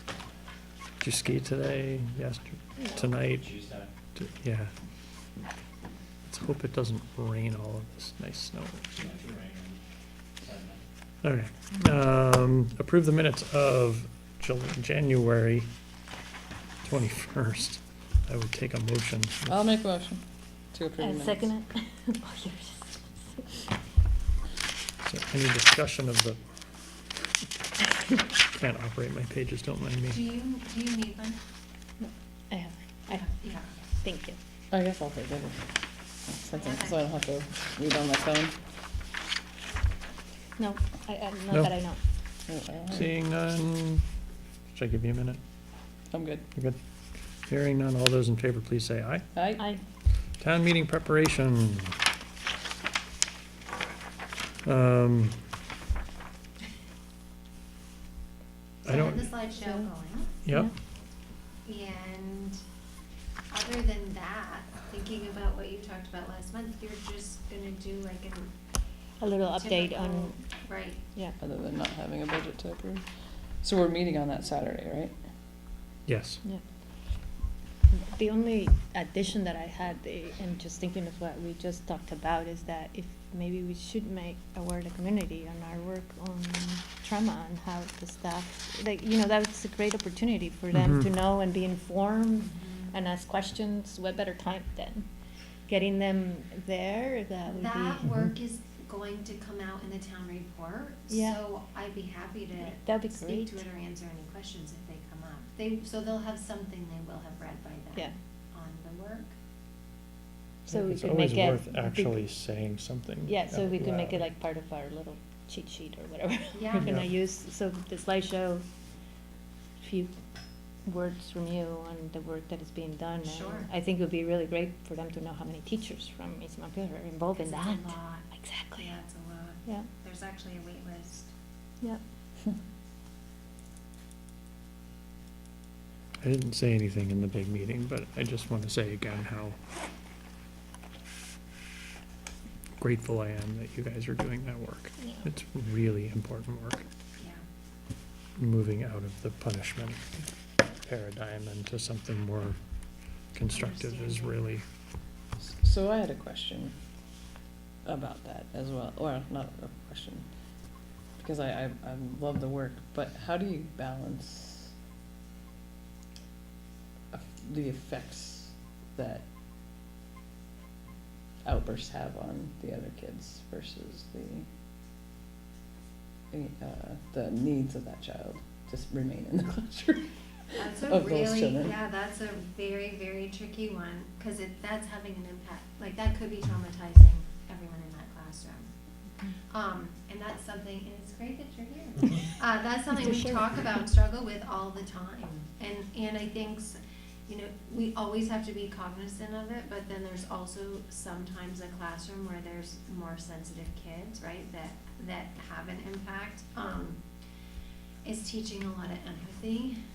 Did you ski today, yesterday, tonight? Tuesday. D- Yeah. Let's hope it doesn't rain all of this nice snow. Okay, um, approve the minutes of Jul- January twenty-first. I would take a motion. I'll make a motion to approve the And minutes. second it? Oh, yours. So Any discussion of the, can't operate my pages, don't mind Do me. you, do you need one? I have, I have, Yeah. thank you. I guess I'll take it. Something, so I don't have to read on my phone. No, I, I, No. not that I know. No, I don't have it. Seeing none, should I give you a minute? I'm good. You good? Hearing none, all those in favor, please say aye. Aye. I, Town meeting preparation. Um, I So I have don't, the slideshow going, yep, and other than that, thinking about what you talked about last month, you're just gonna do like a a little update on, typical- Right, yeah, Other than not having a budget to approve. So we're meeting on that Saturday, right? yes. yeah. The only addition that I had, eh, and just thinking of what we just talked about, is that if maybe we should make aware the community on our work on trauma and how the staff, like, you know, that's a great opportunity for them Mhm. to know and be informed and ask questions, what better time than getting them there, that would be. that work is going to come out in the town report, Yeah. so I'd be happy to That'd be speak to great. it or answer any questions if they come up. They, so they'll have something they will have read by Yeah, then on the work. so we It's could always make it. worth Actually saying something. Yeah, so we out could make it loud. like part of our little cheat sheet or whatever. Yeah. We're gonna Yeah. use, so the slideshow, a few words from you on the work that is being done. and Sure. I think it would be really great for them to know how many teachers from East Montpelier are involved in 'Cause that. It's a lot, Exactly, yeah, it's a lot. yeah, There's actually a wait list. yeah. I didn't say anything in the big meeting, but I just want to say again how grateful I am that you guys are doing that work. Yeah. It's really important work, Yeah. moving out of the punishment paradigm into something more constructive is really, So I had a question about that as well, or not a question, because I, I, I love the work, but how do you balance of- the effects that outbursts have on the other kids versus the the, uh, the needs of that child just remain in the classroom? That's a of those really, children. yeah, that's a very, very tricky one, cause it, that's having an impact, like, that could be traumatizing everyone in that classroom. Um, and that's something, and it's great that you're here, uh, that's something For we sure. talk about and struggle with all the time, and, and I think, s- you know, we always have to be cognizant of it, but then there's also sometimes a classroom where there's more sensitive kids, right, that, that have an impact, um, is teaching a lot of empathy